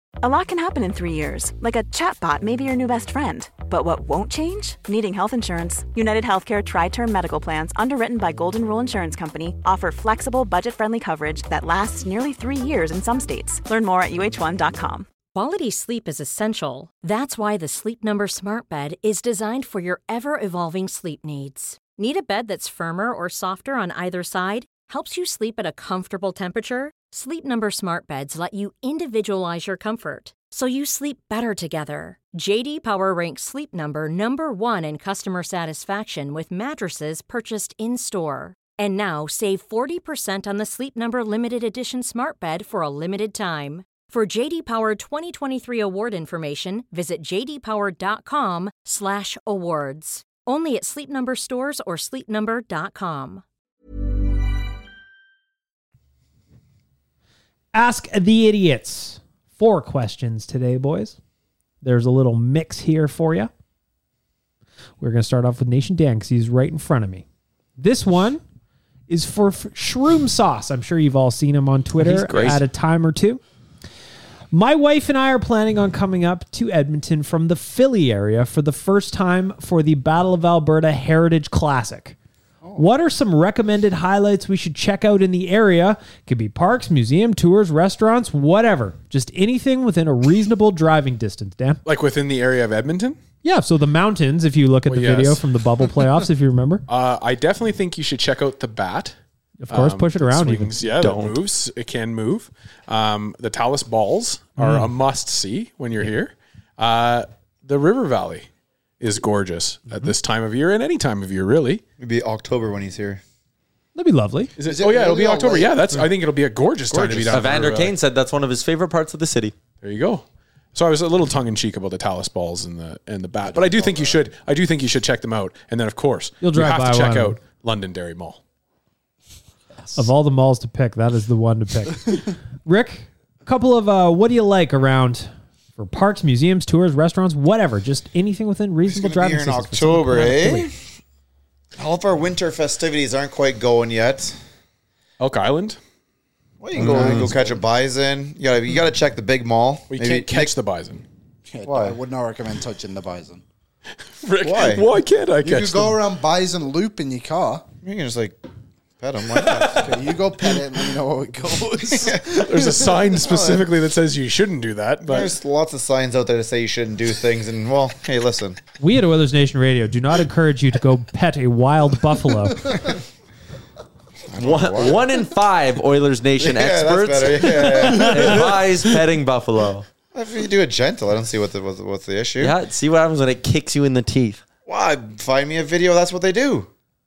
A lot can happen in three years, like a chatbot may be your new best friend. But what won't change? Needing health insurance. United Healthcare Tri Term Medical Plans, underwritten by Golden Rule Insurance Company, offer flexible, budget friendly coverage that lasts nearly three years in some states. Learn more at uh1.com. Quality sleep is essential. That's why the Sleep Number Smart Bed is designed for your ever evolving sleep needs. Need a bed that's firmer or softer on either side? Helps you sleep at a comfortable temperature? Sleep Number Smart Beds let you individualize your comfort so you sleep better together. JD Power ranks Sleep Number number 1 in customer satisfaction with mattresses purchased in-store. And now save 40% on the Sleep Number limited edition Smart Bed for a limited time. For JD Power 2023 award information, visit jdpower.com/awards. Only at Sleep Number stores or sleepnumber.com. Ask the idiots. Four questions today, boys. There's a little mix here for you. We're going to start off with Nation Dan because he's right in front of me. This one is for F- Shroom Sauce. I'm sure you've all seen him on Twitter great. at a time or two. My wife and I are planning on coming up to Edmonton from the Philly area for the first time for the Battle of Alberta Heritage Classic. What are some recommended highlights we should check out in the area? Could be parks, museum tours, restaurants, whatever. Just anything within a reasonable driving distance, Dan. Like within the area of Edmonton? Yeah, so the mountains, if you look at Well, the video yes. from the bubble playoffs, if you remember. Uh, I definitely think you should check out the bat. Um, Of course, push it around even. Swings, yeah, that moves. It can move. Um, the Talus balls are Mm. a must see when you're here. Uh, the River Valley is gorgeous Mm-hmm. at this time of year and any time of year, really. Maybe October when he's here. That'd be lovely. Is it, it oh yeah, it'll be really all October. white? Yeah, that's. I think it'll be a gorgeous, time to be Gorgeous. down. at the Evander River Valley. Kane said that's one of his favorite parts of the city. There you go. So I was a little tongue in cheek about the Talus balls and the and the bat, but I do think you should. I do think you should check them out. And then of course You'll you drive have by to check one. out Londonderry Mall. Of all the malls to pick, that is the one to pick. Rick, a couple of uh, what do you like around for parks, museums, tours, restaurants, whatever. Just anything within reasonable He's gonna be driving here in distance. October, eh? All of our winter festivities aren't quite going yet. Elk Island. Mm. Well, you can go, you go catch a bison. You gotta, you gotta check the big mall. We Maybe can't catch next- the bison. Kid, Why? I would not recommend touching the bison. Rick, Why? Why can't I You catch could go them? around bison loop in your car. You can just like pet him. Like that. Okay, you go pet it and let me know how it goes. There's a sign specifically that says you shouldn't do that, but There's lots of signs out there that say you shouldn't do things. And well, hey, listen, We at Oilers Nation Radio do not encourage you to go pet a wild buffalo. One, one in five Oilers Nation yeah, experts that's better. Yeah, yeah, yeah. advise petting buffalo. if you do it gentle, I don't see what the what's, what's the issue. Yeah, see what happens when it kicks you in the teeth. Why? Find me a video. That's what they do.